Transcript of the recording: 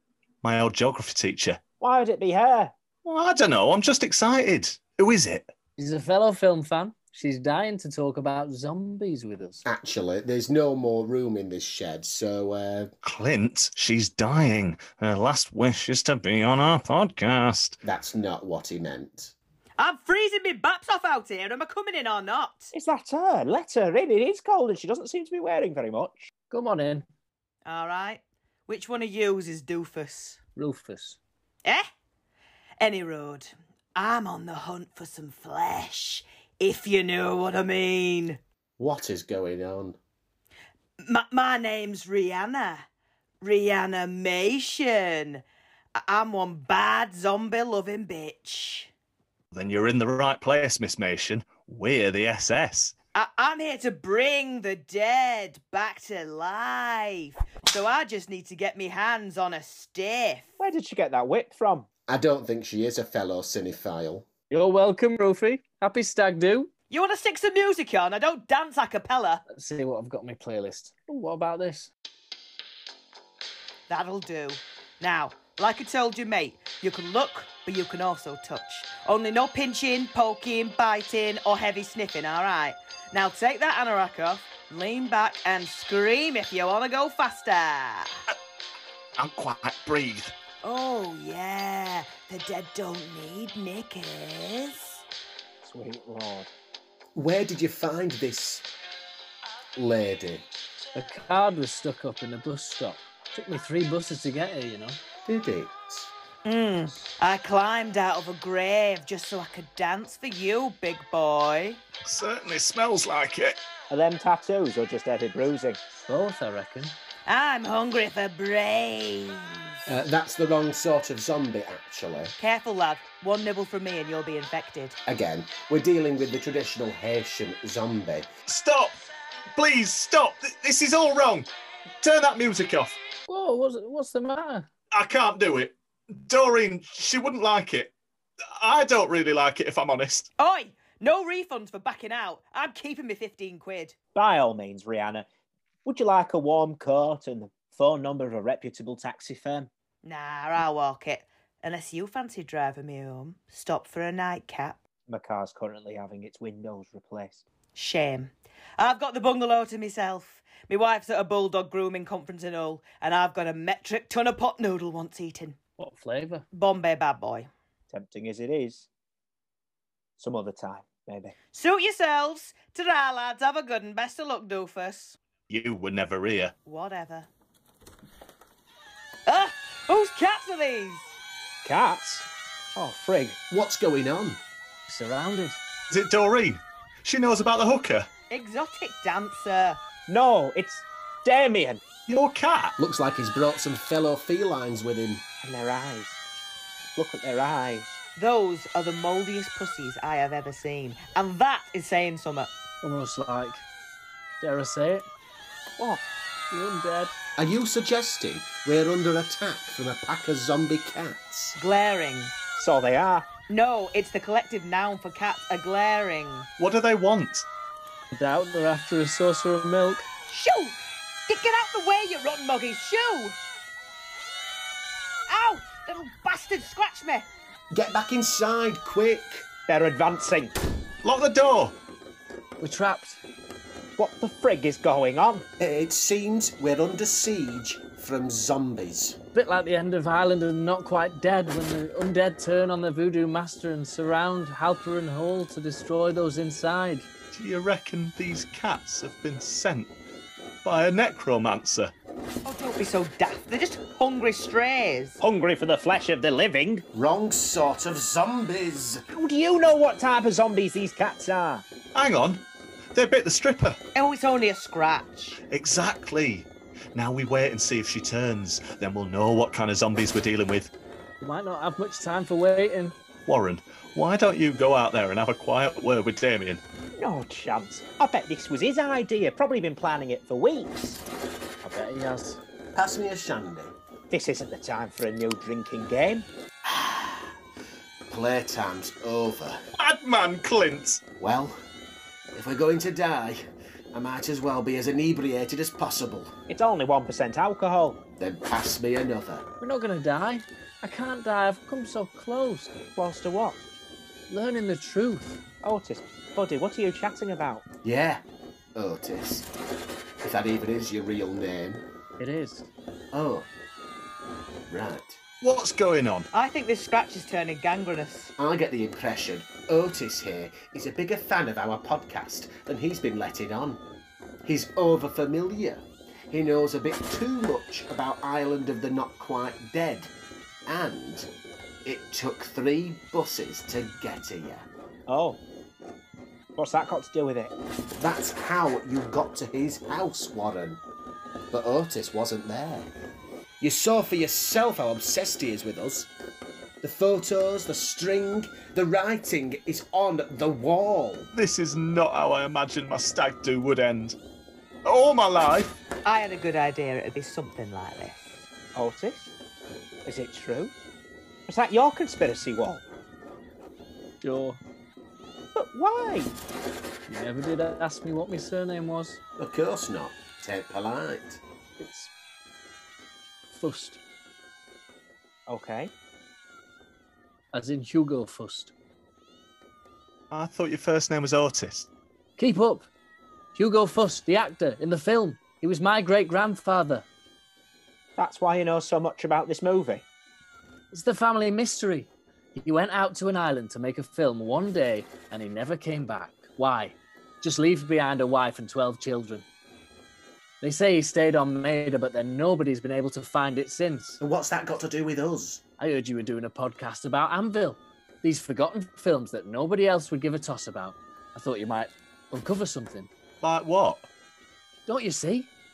my old geography teacher. Why would it be her? Well, I don't know. I'm just excited. Who is it? She's a fellow film fan. She's dying to talk about zombies with us. Actually, there's no more room in this shed, so uh, Clint. She's dying. Her last wish is to be on our podcast. That's not what he meant. I'm freezing me baps off out here. Am I coming in or not? Is that her? Let her in. It is cold and she doesn't seem to be wearing very much. Come on in. All right. Which one of yous is Doofus? Rufus. Eh? Any road. I'm on the hunt for some flesh, if you know what I mean. What is going on? M- my name's Rihanna. Reanimation. I- I'm one bad zombie loving bitch. Then you're in the right place, Miss Mason. We're the SS. I- I'm here to bring the dead back to life. So I just need to get me hands on a stiff. Where did she get that whip from? I don't think she is a fellow cinephile. You're welcome, Rufy. Happy stag do. You want to stick some music on? I don't dance a cappella. Let's see what I've got in my playlist. Oh, what about this? That'll do. Now, like I told you, mate, you can look, but you can also touch. Only no pinching, poking, biting, or heavy sniffing, alright? Now take that anorak off, lean back, and scream if you want to go faster. I'm quite breathe. Oh, yeah, the dead don't need knickers. Sweet lord. Where did you find this lady? The card was stuck up in a bus stop. Took me three buses to get here, you know. Did it? Mm, I climbed out of a grave just so I could dance for you, big boy. Certainly smells like it. Are them tattoos or just heavy bruising? Both, I reckon. I'm hungry for brains. Uh, that's the wrong sort of zombie, actually. Careful, lad. One nibble from me and you'll be infected. Again, we're dealing with the traditional Haitian zombie. Stop! Please stop! Th- This is all wrong. Turn that music off. Whoa, what's, what's the matter? I can't do it. Doreen, she wouldn't like it. I don't really like it, if I'm honest. Oi! No refunds for backing out. I'm keeping me 15 quid. By all means, Rihanna, would you like a warm coat and the phone number of a reputable taxi firm? Nah, I'll walk it. Unless you fancy driving me home. Stop for a nightcap. My car's currently having its windows replaced. Shame. I've got the bungalow to myself. My wife's at a bulldog grooming conference in Hull, and I've got a metric ton of pot noodle once eaten. What flavour? Bombay bad boy. Tempting as it is. Some other time, maybe. Suit yourselves. Ta-ra, lads. Have a good and best of luck, doofus. You were never here. Whatever. Ah! Whose cats are these? Cats? Oh, frig. What's going on? Surrounded. Is it Doreen? She knows about the hooker. Exotic dancer. No, it's Damien. Your cat? Looks like he's brought some fellow felines with him. And their eyes. Look at their eyes. Those are the mouldiest pussies I have ever seen. And that is saying something. Almost like, dare I say it? What? The undead. Are you suggesting we're under attack from a pack of zombie cats? Glaring. So they are. No, it's the collective noun for cats are glaring. What do they want? I doubt they're after a saucer of milk. Shoo! Get, get out the way, you rotten muggies! Shoo! Ow! Little bastard scratched me! Get back inside, quick! They're advancing. Lock the door. We're trapped. What the frig is going on? It seems we're under siege from zombies. Bit like the end of Island of the Not Quite Dead, when the undead turn on their voodoo master and surround Halper and Hall to destroy those inside. Do you reckon these cats have been sent by a necromancer? Oh, don't be so daft. They're just hungry strays. Hungry for the flesh of the living? Wrong sort of zombies. How do you know what type of zombies these cats are? Hang on, they bit the stripper. Oh, it's only a scratch. Exactly. Now we wait and see if she turns, then we'll know what kind of zombies we're dealing with. We might not have much time for waiting. Warren, why don't you go out there and have a quiet word with Damien? No chance. I bet this was his idea. Probably been planning it for weeks. I bet he has. Pass me a shandy. This isn't the time for a new drinking game. Playtime's over. Madman Clint! Well, if we're going to die, I might as well be as inebriated as possible. It's only 1% alcohol. Then pass me another. We're not going to die. I can't die. I've come so close. Whilst to what? Learning the truth. Otis, buddy, what are you chatting about? Yeah, Otis. If that even is your real name. It is. Oh. Right. What's going on? I think this scratch is turning gangrenous. I get the impression Otis here is a bigger fan of our podcast than he's been letting on. He's overfamiliar. He knows a bit too much about Island of the Not Quite Dead. And it took three buses to get here. Oh. What's that got to do with it? That's how you got to his house, Warren. But Otis wasn't there. You saw for yourself how obsessed he is with us. The photos, the string, the writing is on the wall. This is not how I imagined my stag do would end. All my life. I had a good idea it'd be something like this. Otis? Is it true? Is that your conspiracy wall? Sure. But why? You never did ask me what my surname was. Of course not. Take polite. It's Fust. Okay. As in Hugo Fust. I thought your first name was Otis. Keep up. Hugo Fust, the actor in the film. He was my great grandfather. That's why you know so much about this movie. It's the family mystery. He went out to an island to make a film one day and he never came back. Why? Just leave behind a wife and 12 children. They say he stayed on Maida, but then nobody's been able to find it since. And what's that got to do with us? I heard you were doing a podcast about Anvil, these forgotten films that nobody else would give a toss about. I thought you might uncover something. Like what? Don't you see?